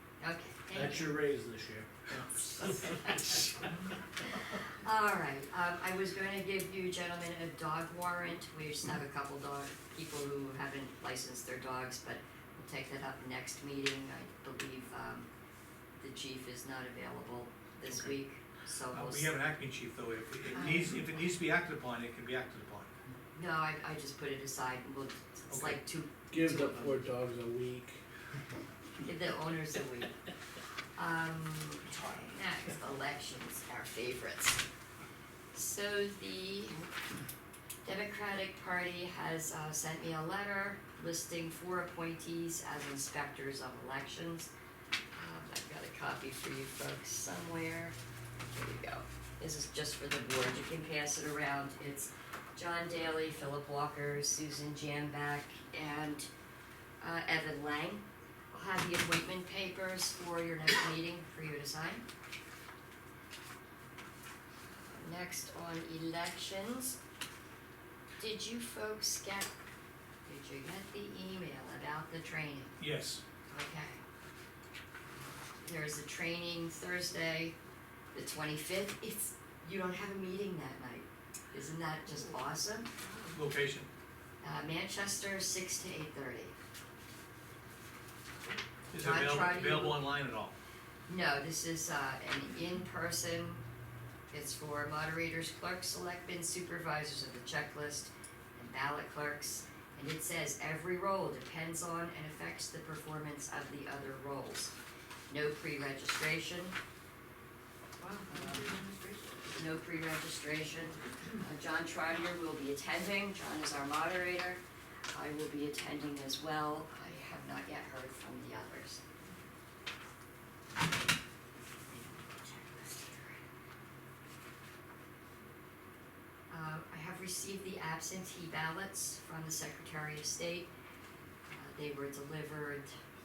okay, That's thank you. your raise this year. All right, um, I was gonna give you gentlemen a dog warrant. We just have a couple dog, people who haven't licensed their dogs, but we'll take that up next meeting. I believe, um, the chief is not available this Okay. week, so Uh, we'll. We s- have an acting chief, though, if Ah. it needs, if it needs to be acted upon, it can be acted upon. No, I, I just put it aside, and we'll, it's Okay. like two, Gives up four dogs a week. give the owners a week. Um, next, elections, our favorites. So the Democratic Party has, uh, sent me a letter listing four appointees as inspectors of elections. Um, I've got a copy for you folks somewhere. Here we go. This is just for the board, you can pass it around. It's John Daly, Philip Walker, Susan Jamback, and, uh, Evan Lang. I'll have the appointment papers for your next meeting for you to sign. Next on elections, did you folks get, did you get the email about the training? Yes, Okay. There's a training Thursday, the twenty-fifth, it's, you don't have a meeting that night, isn't that just awesome? location. Uh, Manchester, six to eight thirty. Is it Can I available, try to- available online at all? No, this is uh, an in-person, it's for moderators, clerks, selectmen, supervisors of the checklist, and ballot clerks. And it says every role depends on and affects the performance of the other roles. No pre-registration, Wow, that's pretty demonstration. no pre-registration. Uh, John Trotter will be attending, John is our moderator. I will be attending as well. I have not yet heard from the others. Uh, I have received the absentee ballots from the Secretary of State. Uh, They were delivered,